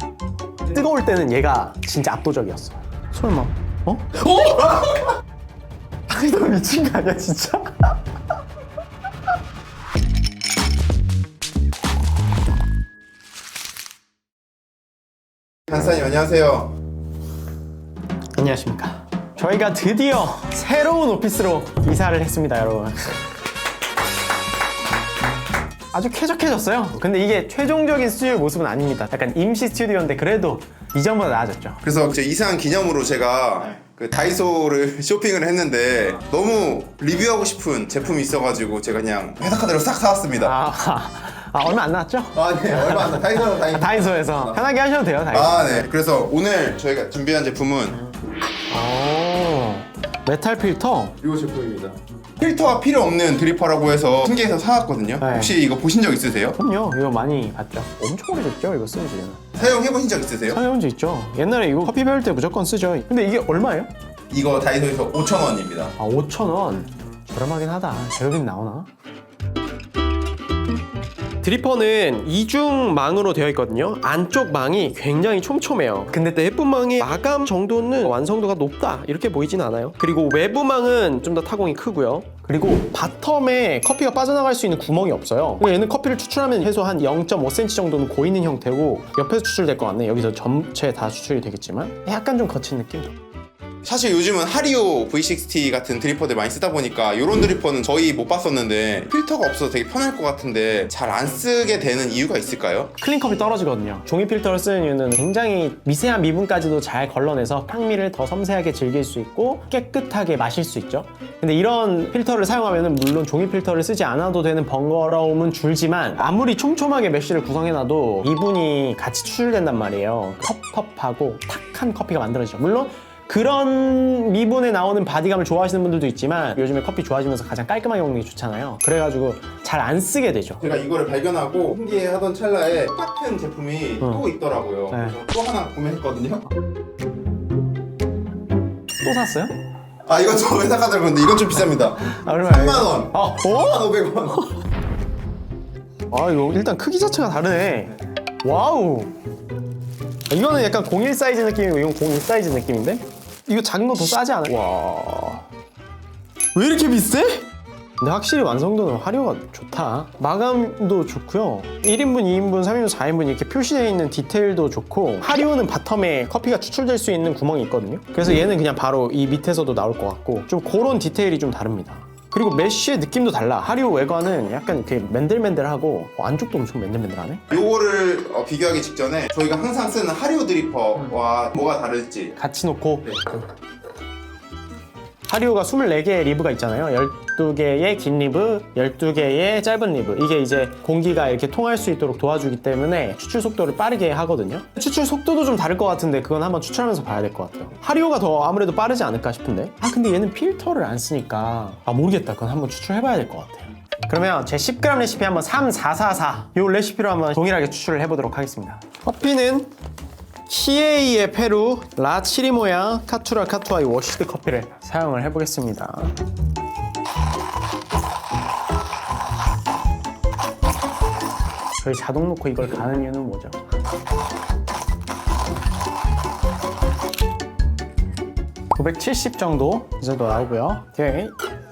뜨거울 때는 얘가 진짜 압도적이었어. 설마? 어? 어? 아니 너 미친 거 아니야 진짜? 간사님 안녕하세요. 안녕하십니까. 저희가 드디어 새로운 오피스로 이사를 했습니다, 여러분. 아주 쾌적해졌어요. 근데 이게 최종적인 스튜디오 모습은 아닙니다. 약간 임시 스튜디오인데 그래도 이전보다 나아졌죠. 그래서 제 이사한 기념으로 제가 그 다이소를 쇼핑을 했는데 너무 리뷰하고 싶은 제품이 있어가지고 제가 그냥 회사 카드로 싹 사왔습니다. 아, 아, 얼마 안 나왔죠? 아, 네. 얼마 안 나. 다이소로 다이 다이소에서 편하게 하셔도 돼요, 다이소. 아, 네. 그래서 오늘 저희가 준비한 제품은 오, 메탈 필터? 이 제품입니다. 필터가 필요 없는 드리퍼라고 해서 신기해서 사왔거든요. 네. 혹시 이거 보신 적 있으세요? 그럼요, 이거 많이 봤죠. 엄청 오래됐죠, 이거 쓰는 지는. 사용해 보신 적 있으세요? 사용해본 적 있죠. 옛날에 이거 커피 배울 때 무조건 쓰죠. 근데 이게 얼마예요? 이거 다이소에서 5,000원입니다. 아, 5,000원. 저렴하긴 하다. 재료비는 나오나? 드리퍼는 이중망으로 되어 있거든요. 안쪽 망이 굉장히 촘촘해요. 근데 내부망의 마감 정도는 완성도가 높다 이렇게 보이진 않아요. 그리고 외부망은 좀 더 타공이 크고요. 그리고 바텀에 커피가 빠져나갈 수 있는 구멍이 없어요. 얘는 커피를 추출하면 최소 한 0.5cm 정도는 고이는 형태고 옆에서 추출될 것 같네. 여기서 전체 다 추출이 되겠지만 약간 좀 거친 느낌. 사실 요즘은 하리오 V60 같은 드리퍼들 많이 쓰다 보니까 이런 드리퍼는 저희 못 봤었는데 필터가 없어서 되게 편할 것 같은데 잘 안 쓰게 되는 이유가 있을까요? 클린컵이 떨어지거든요. 종이 필터를 쓰는 이유는 굉장히 미세한 미분까지도 잘 걸러내서 향미를 더 섬세하게 즐길 수 있고 깨끗하게 마실 수 있죠. 근데 이런 필터를 사용하면 물론 종이 필터를 쓰지 않아도 되는 번거로움은 줄지만 아무리 촘촘하게 메쉬를 구성해놔도 미분이 같이 추출된단 말이에요. 텁텁하고 탁한 커피가 만들어지죠. 물론 그런 미분에 나오는 바디감을 좋아하시는 분들도 있지만 요즘에 커피 좋아지면서 가장 깔끔하게 먹는 게 좋잖아요. 그래가지고 잘 안 쓰게 되죠. 제가 이거를 발견하고 신기해하던 찰나에 똑같은 제품이 또 있더라고요. 네. 그래서 또 하나 구매했거든요. 또 샀어요? 아 이건 저 회사 카드로 근데 이건 좀 비쌉니다. 아, 얼마예요? 3만 원. 아, 어? 1,500원. 아 이거 일단 크기 자체가 다르네 와우 이거는 약간 01 사이즈 느낌이고 이건 02 사이즈 느낌인데? 이거 작은 거더 싸지 않아요? 와... 왜 이렇게 비싸? 근데 확실히 완성도는 화려가 좋다. 마감도 좋고요. 1인분, 2인분, 3인분, 4인분 이렇게 표시되어 있는 디테일도 좋고 하리오는 바텀에 커피가 추출될 수 있는 구멍이 있거든요. 그래서 얘는 그냥 바로 이 밑에서도 나올 것 같고 좀 그런 디테일이 좀 다릅니다 그리고 메쉬의 느낌도 달라. 하리오 외관은 약간 이렇게 맨들맨들하고 어, 안쪽도 엄청 맨들맨들하네. 요거를 어, 비교하기 직전에 저희가 항상 쓰는 하리오 드리퍼와 뭐가 다를지 같이 놓고 네. 하리오가 24개의 리브가 있잖아요. 12개의 긴 리브, 12개의 짧은 리브. 이게 이제 공기가 이렇게 통할 수 있도록 도와주기 때문에 추출 속도를 빠르게 하거든요. 추출 속도도 좀 다를 것 같은데 그건 한번 추출하면서 봐야 될 것 같아요. 하리오가 더 아무래도 빠르지 않을까 싶은데. 아 근데 얘는 필터를 안 쓰니까 아 모르겠다. 그건 한번 추출해 봐야 될 것 같아요. 그러면 제 10g 레시피 한번 3444. 이 레시피로 한번 동일하게 추출을 해보도록 하겠습니다. 커피는 키에이의 페루 라 치리 모양 카투라 카투아이 워시드 커피를 사용을 해보겠습니다. 저희 자동 놓고 이걸 가는 이유는 뭐죠? (970) 정도 이 정도 나오고요 오케이